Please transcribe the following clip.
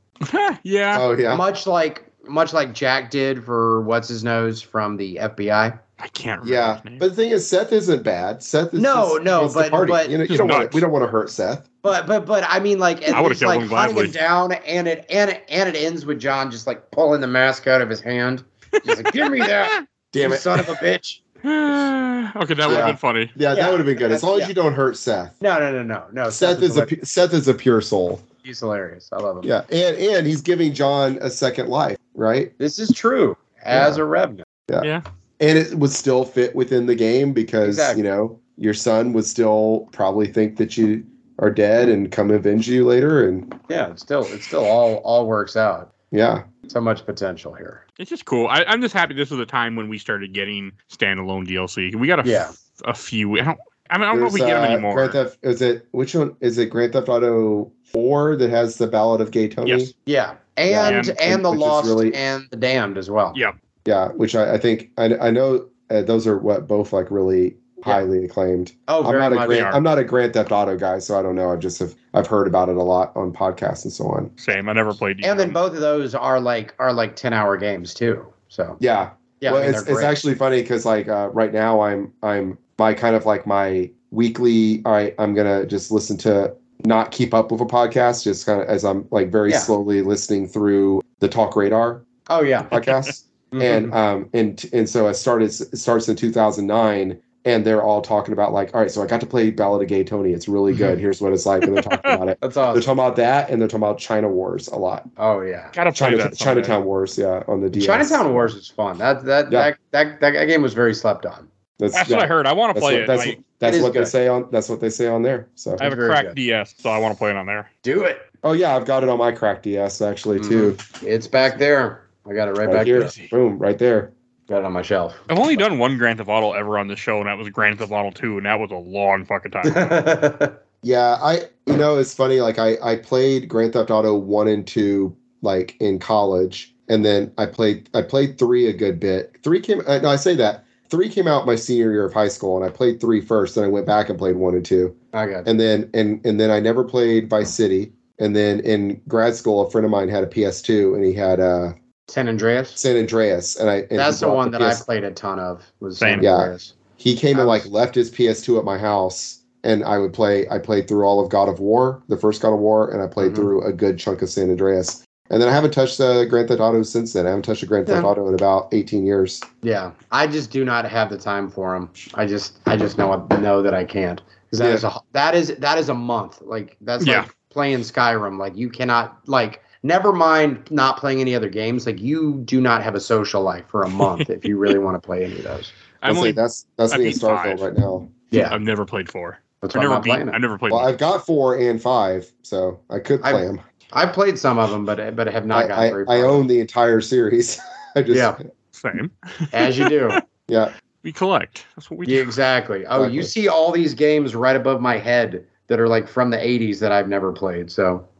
yeah. Uh, Oh yeah. much like much like Jack did for what's his nose from the FBI. I can't remember. Yeah. his name. But the thing is, Seth isn't bad. Seth is No, just- no, wants to but- party. but- you know, you He's don't want nuts. to, we don't want to hurt Seth. But but but I mean, like I at would've least killed like him hunting gladly. him down, and it and it and it ends with John just like pulling the mask out of his hand. He's like, "Give me that, Damn you it. son of a bitch!" okay, that would Yeah. have been funny. Yeah, Yeah. that would have been good. As long Yeah. as you don't hurt Seth. No, no, no, no, no. Seth, is a hilarious. pu- Seth is a pure soul. he's hilarious. I love him. Yeah, and and he's giving John a second life, right? this is true. As a revenant, And it would still fit within the game because Exactly. you know your son would still probably think that you are dead and come avenge you later. And yeah, it's still it still all all works out. yeah, so much potential here. It's just cool. I, I'm just happy this was the time when we started getting standalone DLC. We got a, Yeah. a few. I don't, I, mean, I don't know if we There's, get them uh, anymore. Grand Theft, is it which one is it? Grand Theft Auto Four that has the Ballad of Gay Tony. yes. Yeah, Yeah, and and- and, the which is lost really- and the damned as well. Yeah. Yeah, which I, I think I, I know uh, those are what both like really highly acclaimed. Oh, I'm very not a much. grand, are. I'm not a Grand Theft Auto guy, so I don't know. I just have I've heard about it a lot on podcasts and so on. Same. I never played. either and then one. both of those are like are like ten hour games too. So Yeah, yeah, well, I mean, it's they're it's great. actually funny because like uh, right now I'm I'm my kind of like my weekly. All right, I'm gonna just listen to not keep up with a podcast, just kind of as I'm like very Yeah. slowly listening through the Talk Radar oh yeah, podcast. Mm-hmm. and um and and so it started it starts in 2009 and they're all talking about like all right so i got to play ballad of gay tony it's really good here's what it's like and they're talking about it that's they're awesome. talking about that and they're talking about china wars a lot Oh yeah, gotta play china that someday. chinatown wars yeah on the DS. Chinatown Wars is fun. That that, Yeah. that that that game was very slept on. that's, That's yeah, what I heard. I want to that's play what, it. that's, Like, that's It is what they good. say on that's what they say on there so I have a very cracked good. DS, so I want to play it on there. Do it. oh yeah i've got it on my crack ds actually too It's back there. I got it right, right, back here here. Oh, boom right there Got it on my shelf. I've only done one Grand Theft Auto ever on the show, and that was Grand Theft Auto Two, and that was a long fucking time. yeah, Yeah, I you know it's funny. Like I I played Grand Theft Auto one and two like in college, and then I played I played three a good bit. Three came uh, no, I say that three came out my senior year of high school, and I played three first. Then I went back and played one and two, I got it. and then and and then I never played Vice City. And then in grad school, a friend of mine had a PS2, and he had uh San Andreas. San Andreas, and I and he That's the brought one that I PS played a ton of. Was Same. San Andreas. He came and like left his PS2 at my house, and I would play. I played through all of God of War, the first God of War, and I played Mm-hmm. Mhm. through a good chunk of San Andreas. And then I haven't touched uh, Grand Theft Auto since then. I haven't touched a Grand Theft Yeah. Auto in about 18 years. Yeah, I just do not have the time for them. I just, I just know, know that I can't. 'Cause that Yeah. is a, that is, that is a month. Like that's Yeah. like playing Skyrim. Like you cannot, like, never mind not playing any other games. Like you do not have a social life for a month if you really want to play any of those. I'm Let's say only, that's that's I me in beat Starfield five. right now. Yeah, I've never played four. that's I've why I'm never not beat. playing I've them. never played. Well, one. I've got four and five, so I could play I've them. I've played some of them, but but have not I, gotten I, very. I far. own the entire series. I just Yeah. yeah, Same. as you do. yeah. We collect. That's what we Yeah, do. exactly. Oh, you Exactly. see all these games right above my head that are like from the 80s that I've never played. So